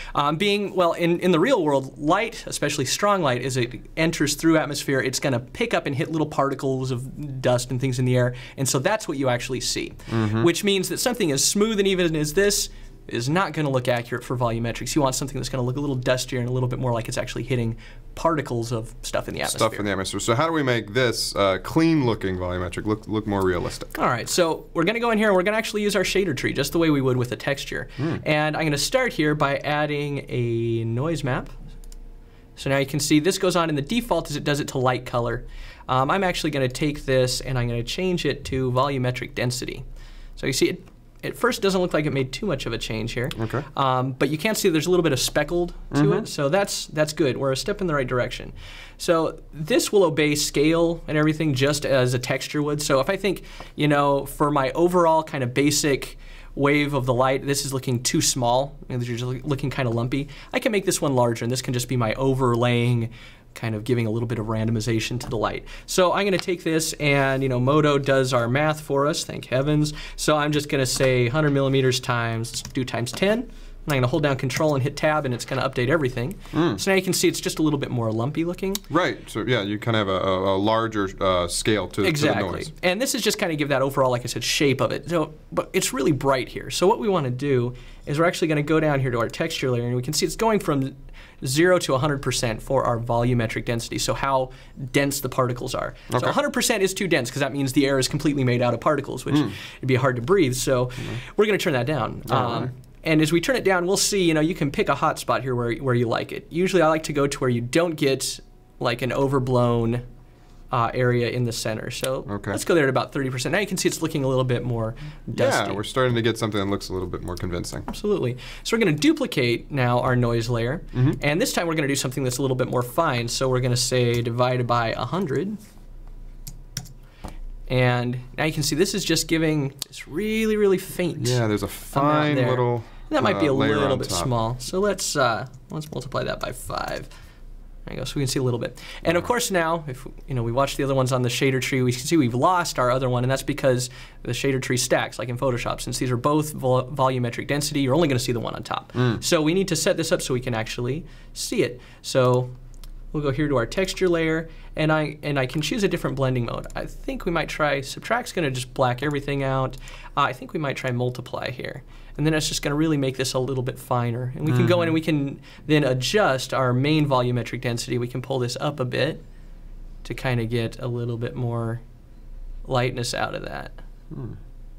Um, being, well, in, in the real world, light, especially strong light, as it enters through atmosphere, it's going to pick up and hit little particles of dust and things in the air, and so that's what you actually see. Mm -hmm. Which means that something as smooth and even as this is not going to look accurate for volumetrics. You want something that's going to look a little dustier and a little bit more like it's actually hitting particles of stuff in the atmosphere. Stuff in the atmosphere. So how do we make this uh, clean-looking volumetric look look more realistic? All right. So we're going to go in here and we're going to actually use our shader tree just the way we would with a texture. Mm. And I'm going to start here by adding a noise map. So now you can see this goes on in the default as it does it to light color. Um, I'm actually going to take this and I'm going to change it to volumetric density. So you see it at first doesn't look like it made too much of a change here. Okay. Um, but you can see there's a little bit of speckled to mm -hmm. it, so that's that's good. We're a step in the right direction. So this will obey scale and everything just as a texture would. So if I think, you know, for my overall kind of basic wave of the light, this is looking too small, and you're just looking kind of lumpy, I can make this one larger, and this can just be my overlaying kind of giving a little bit of randomization to the light. So I'm going to take this and, you know, Modo does our math for us, thank heavens. So I'm just going to say 100 millimeters times, let's do times 10. I'm going to hold down control and hit tab and it's going to update everything. Mm. So now you can see it's just a little bit more lumpy looking. Right, so yeah, you kind of have a, a larger uh, scale to, exactly. to the noise. And this is just kind of give that overall, like I said, shape of it. So, but it's really bright here. So what we want to do is we're actually going to go down here to our texture layer and we can see it's going from 0 to 100% for our volumetric density, so how dense the particles are. Okay. So 100% is too dense because that means the air is completely made out of particles, which mm. it'd be hard to breathe. So mm we're going to turn that down. Um, right. And as we turn it down, we'll see, you know, you can pick a hot spot here where, where you like it. Usually I like to go to where you don't get like an overblown uh, area in the center. So okay. let's go there at about 30%. Now you can see it's looking a little bit more dusty. Yeah, we're starting to get something that looks a little bit more convincing. Absolutely. So we're going to duplicate now our noise layer. Mm -hmm. And this time we're going to do something that's a little bit more fine. So we're going to say divided by 100. And now you can see this is just giving this really, really faint. Yeah, there's a fine little. That might be a uh, little bit top. small. So let's uh, let's multiply that by five. There you go, so we can see a little bit. And of course now, if you know we watch the other ones on the shader tree, we can see we've lost our other one, and that's because the shader tree stacks, like in Photoshop. Since these are both vol volumetric density, you're only going to see the one on top. Mm. So we need to set this up so we can actually see it. So we'll go here to our texture layer, and I and I can choose a different blending mode. I think we might try, subtract's going to just black everything out. Uh, I think we might try multiply here and then it's just going to really make this a little bit finer. And we can mm -hmm. go in and we can then adjust our main volumetric density. We can pull this up a bit to kind of get a little bit more lightness out of that. Hmm.